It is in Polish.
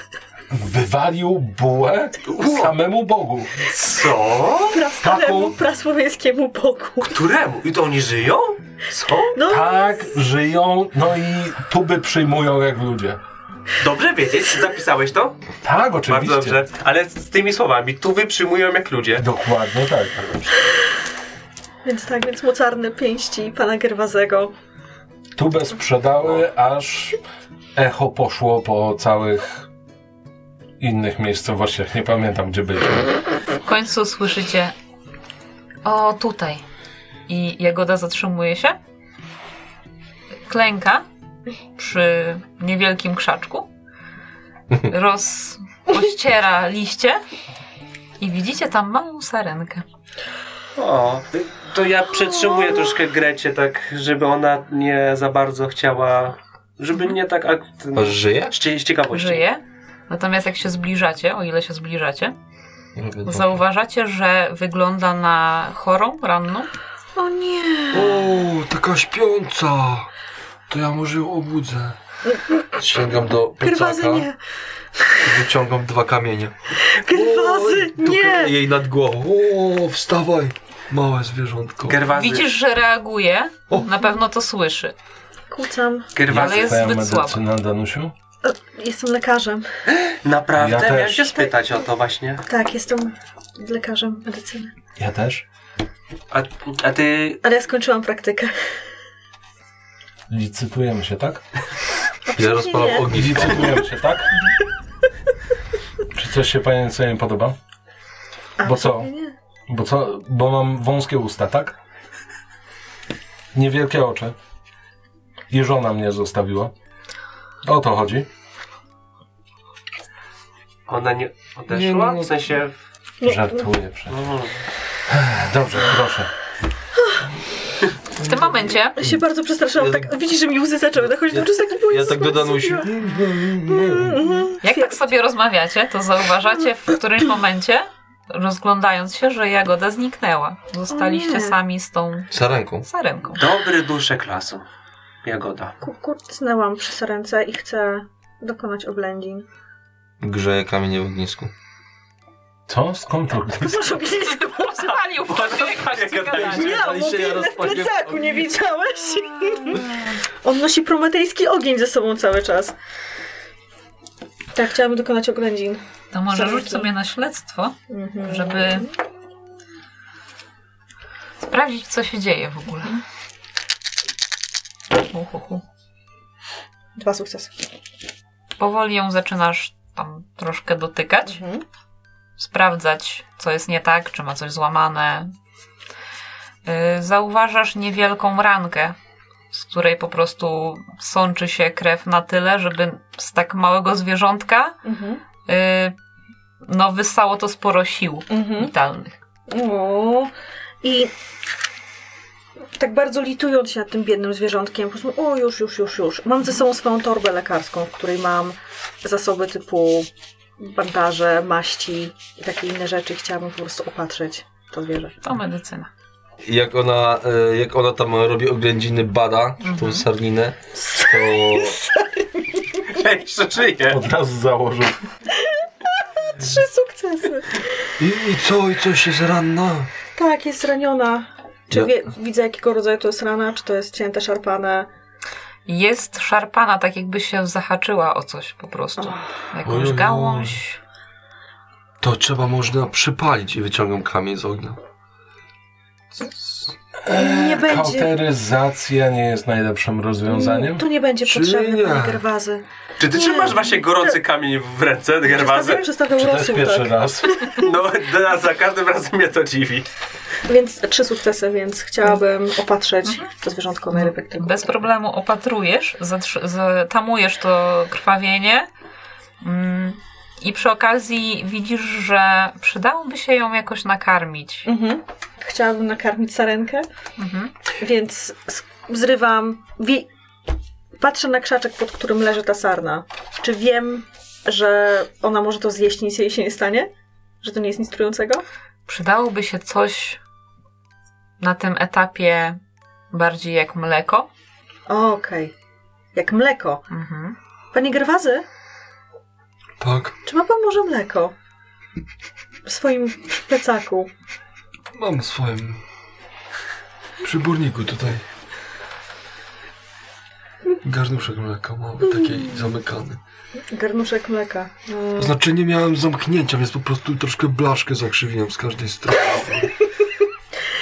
wywalił bułę samemu Bogu. Co? Prastaremu, Taką- prasłowieckiemu bogu. Któremu? I to oni żyją? Co? No, Tak żyją, no i tuby przyjmują jak ludzie. Dobrze wiedzieć, zapisałeś to? Tak, oczywiście. Bardzo dobrze. Ale z tymi słowami, tu wyprzyjmują jak ludzie. Dokładnie tak. więc tak, więc mocarne pięści pana Gerwazego. Tubę sprzedały, aż echo poszło po całych innych miejscowościach. Nie pamiętam, gdzie byliśmy. W końcu słyszycie o tutaj. I Jagoda zatrzymuje się. Klęka przy niewielkim krzaczku. Rozpościera liście. I widzicie tam małą sarenkę. O, to ja przetrzymuję troszkę Grecie, tak, żeby ona nie za bardzo chciała, żeby nie tak ak- A żyje? z cie- z ciekawości. Żyje. Natomiast jak się zbliżacie, o ile się zbliżacie, Robię dwa. zauważacie, że wygląda na chorą, ranną. O nie. O, taka śpiąca. To ja może ją obudzę. Sięgam do Gerwazy plecaka nie. i wyciągam dwa kamienie. Gerwazy Tupię nie. jej nad głową. O, wstawaj, małe zwierzątko. Gerwazy, Widzisz, że reaguje. O. Na pewno to słyszy. Kłócam. Gerwazy. Ale jest Twoja zbyt słaba. medycyna, Danusiu? Jestem lekarzem. Naprawdę? Ja też. Miałem się spytać o to właśnie. Tak, jestem lekarzem medycyny. Ja też. A, a ty... Ale ja skończyłam praktykę. Licytujemy się, tak? Ja rozpalam nie. ognisko. Licytujemy się, tak? Czy coś się Panie co nie podoba? Bo co? Nie, nie. Bo co? Bo mam wąskie usta, tak? Niewielkie oczy. I żona mnie zostawiła. O to chodzi. Ona nie odeszła? W sensie... Żartuję przecież. Mm. Dobrze, proszę. W tym momencie Ja się bardzo przestraszyłam. Ja Tak, widzisz, że mi łzy zaczęły dochodzić. Ja- Ja, Przez taki błąd Ja tak do słowa Danusi. zrobiłam. Mhm. Jak tak sobie rozmawiacie, to zauważacie w którymś momencie, rozglądając się, że jagoda zniknęła. O Zostaliście nie. sami z tą Sarenką. sarenką. Dobry duszek lasu. Jagoda. Ku- Kucnęłam przez ręce i chcę dokonać oględzin. Grzeje kamienie w ognisku. Co? Skąd to? Masz oględzin? Rozpalił Nie, Miał ale się ja mobilne w rozpaliłem plecaku, nie ognisko. widziałeś? On nosi prometejski ogień ze sobą cały czas. Tak, chciałabym dokonać oględzin. To może Sarenki. rzuć sobie na śledztwo, Mhm. żeby sprawdzić, co się dzieje w ogóle. Hu, hu, hu. Dwa sukcesy. Powoli ją zaczynasz tam troszkę dotykać. Mhm. sprawdzać, co jest nie tak, czy ma coś złamane. Yy, Zauważasz niewielką rankę, z której po prostu sączy się krew na tyle, żeby z tak małego zwierzątka Mhm. yy, no, wyssało to sporo sił Mhm. witalnych. O. I tak bardzo litując się nad tym biednym zwierzątkiem, po prostu, o już, już, już, już. Mam ze sobą swoją torbę lekarską, w której mam zasoby typu bandaże, maści i takie inne rzeczy. Chciałabym po prostu opatrzyć to zwierzę. To medycyna. Jak ona, e, jak ona tam robi oględziny, bada tą Mhm. sarninę, to... Jeszcze żyje. Od razu założył. Trzy sukcesy. I, I co, i coś jest ranna? Tak, jest raniona. Czy No. Ja- wie, widzę jakiego rodzaju to jest rana, czy to jest cięte, szarpane? Jest szarpana, tak jakby się zahaczyła o coś po prostu. Jakąś Ojej. gałąź. To trzeba można przypalić i wyciągam kamień z ognia. Eee, Nie będzie. Kauteryzacja nie jest najlepszym rozwiązaniem. Mm, To nie będzie Czyli potrzebne, nie. panie Gerwazy. Czy ty Nie. trzymasz właśnie gorący kamień w ręce, Gerwazy? Przestawiam Czy to jest rosół, pierwszy tak. raz? No, d- za każdym razem mnie to dziwi. Więc trzy sukcesy, więc chciałabym opatrzeć to zwierzątko na rybek tylko. Bez problemu opatrujesz, zatrzy- zatamujesz to krwawienie. Mm, I przy okazji widzisz, że przydałoby się ją jakoś nakarmić. Mhm. Chciałabym nakarmić sarenkę, Mhm. więc s- zrywam. Wi- Patrzę na krzaczek, pod którym leży ta sarna. Czy wiem, że ona może to zjeść, nic jej się nie stanie? Że to nie jest nic trującego? Przydałoby się coś na tym etapie bardziej jak mleko. Okej. Jak mleko. Mhm. Panie Gerwazy, Tak, czy ma pan może mleko? W swoim plecaku. mam w swoim przyborniku tutaj. Garnuszek mleka mam, taki zamykany. Garnuszek mleka. Mm. To znaczy nie miałem zamknięcia, więc po prostu troszkę blaszkę zakrzywiłem z każdej strony. E.